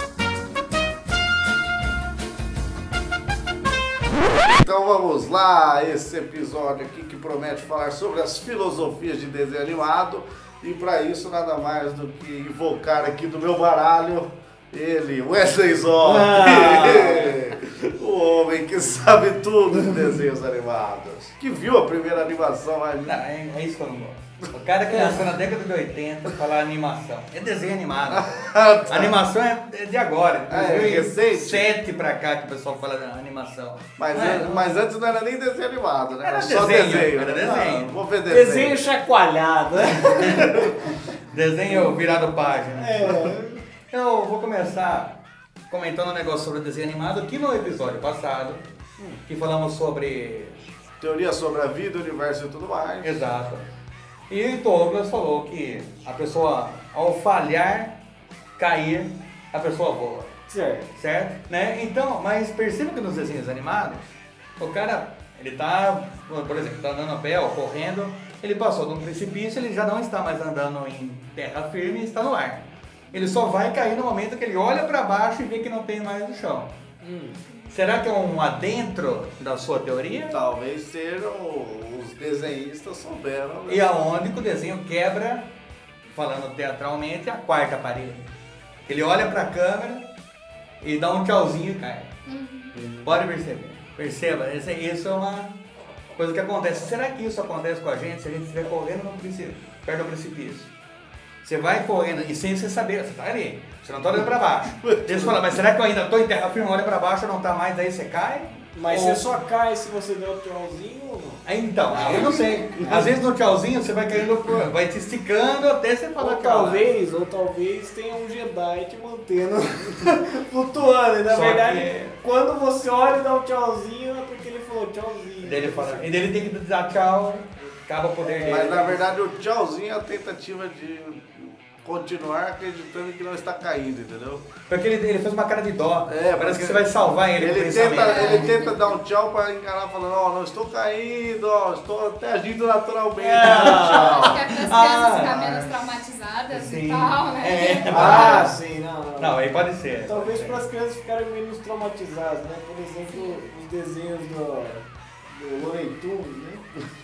Então vamos lá, esse episódio aqui que promete falar sobre as filosofias de desenho animado. E para isso, nada mais do que invocar aqui do meu baralho ele, Wesley Zop, Ah. o homem que sabe tudo de desenhos animados, que viu a primeira animação lá Não, é, é isso que eu não gosto. O cara que nasceu na década de 80 falar animação. É desenho animado. Animação é é de agora. Ah, é recente? 2007 pra cá que o pessoal fala de animação. Mas, É, an- mas antes não era nem desenho animado, né? Era só desenho, desenho. era né? desenho. Ah, vou ver desenho. Desenho chacoalhado. né? Desenho virado página. É. Eu vou começar comentando um negócio sobre desenho animado que no episódio passado, que falamos sobre Teoria sobre a vida, o universo e tudo mais. Exato. E Douglas falou que a pessoa, ao falhar, cair, a pessoa voa. Certo. Certo? Né? Então, mas perceba que nos desenhos animados, o cara, ele tá, por exemplo, tá andando a pé, ó, correndo, ele passou de um precipício, ele já não está mais andando em terra firme, está no ar. Ele só vai cair no momento que ele olha para baixo e vê que não tem mais no chão. Será que é um adentro da sua teoria? Talvez sejam os desenhistas souberam. né? E aonde que o desenho quebra, falando teatralmente, a quarta parede. Ele olha pra câmera e dá um tchauzinho e cai. Pode perceber. Perceba, esse- isso é uma coisa que acontece. Será que isso acontece com a gente se a gente estiver correndo num precipício, perto do precipício? Você vai correndo e sem você saber, você tá ali. Você não tá olhando pra baixo. Aí Você fala, mas será que eu ainda tô em terra firme? Olha pra baixo, não tá mais, aí você cai? Mas Ou- você só cai se você der o tchauzinho ou não? Aí, Então, eu não sei. Às vezes no tchauzinho você vai caindo, pro- vai te esticando até você falar né? Ou "Cara, talvez, ou talvez tenha um Jedi te mantendo flutuando. E na Só verdade, que- quando você olha e dá o tchauzinho, é porque ele falou tchauzinho. Daí ele fala, e daí ele tem que dar tchau, acaba o poder dele. Mas na verdade o tchauzinho é a tentativa de continuar acreditando que não está caindo, entendeu? Porque ele, ele fez uma cara de dó. É, Parece porque- que você vai salvar ele, com o Ele pensamento. tenta, ele tenta dar um tchau para encarar falando, ó, não estou caindo, ó, estou até agindo naturalmente. É. Tchau. Porque as crianças Ah. ficam menos traumatizadas Sim. e tal, né? É. Ah, sim, não. não. Não, aí pode ser. Talvez Pode para as crianças ficarem menos traumatizadas, né? Por exemplo, os desenhos do, do Looney Tunes, né?